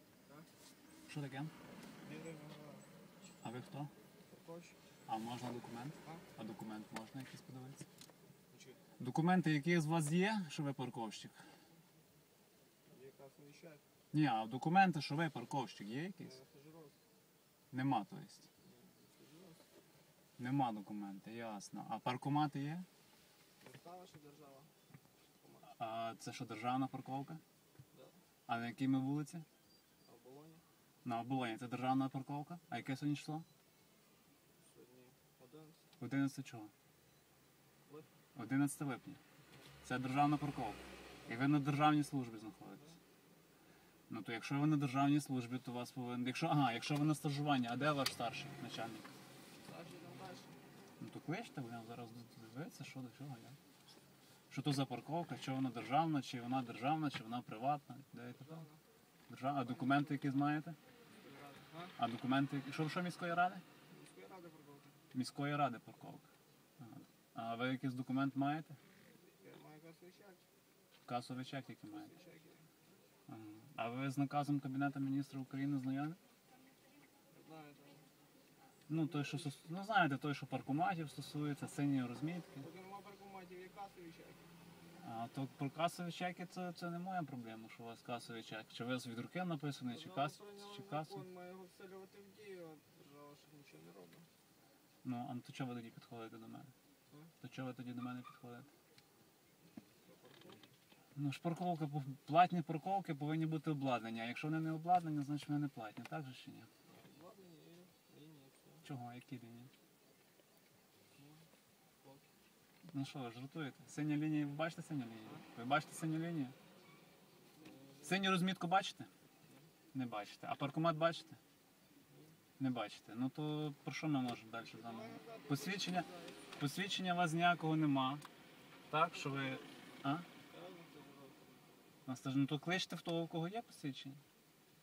Що таке? А ви хто? А можна документ? А? Документ можна якийсь подивитися? Документи, які з вас є, що ви парковщик? Ні, а документи, що ви парковщик, є якісь? Нема, то есть. Нема документи, ясно. А паркомати є? Держава. А це що, державна парковка? А на якій ми вулиці? А в Болоні На оболоні це державна парковка? А яке сьогодні число? сьогодні 11. 11 чого? Липня. 11 липня. Це державна парковка. І ви на державній службі знаходитесь. Ну то якщо ви на державній службі, то вас повинен. Якщо, ага, якщо ви на стажуванні, а де ваш старший начальник? Старший там далі. Ну то кличте, будемо зараз дивитися, що до чого я. Що то за парковка, чи вона державна, чи вона державна, чи вона приватна, де. Державна. А документи якісь маєте? А? Документи, які- що, що міської ради? Міської ради продовжує. Міської ради парковка. А ви якийсь документ маєте? Я маю касовий чек. Касовий чек, який маєте? А ви з наказом Кабінету міністрів України знайомі? Ну, той, що ну, знаєте, той, що паркоматів стосується, синьої розмітки. Поки нема паркоматів, є касовий чек. А то про касові чеки це, це не моя проблема, що у вас касовий чек. Чи ви з від руки написаний, чи, кас, чи закон, має його вселювати в дію, а держава ще нічого не робить. Ну, а то чого ви тоді підходите до мене? То чого ви тоді до мене підходите? Ну, ж парковка, пов- платні парковки повинні бути обладнані, а якщо вони не обладнані, значить вони не платні, так же чи ні? Обладнання і лінії, все. Чого, які лінії? Ну, блоки. Ну що, жартуєте? Синя лінія, ви бачите синю лінію? Ви бачите синю лінію? Синю розмітку бачите? Не бачите. А паркомат бачите? Не бачите. Ну то про що ми можемо далі з вами? Посвідчення, посвідчення у вас ніякого нема. Так, що ви. А? Ну, ну то кличте в того, у кого є посвідчення.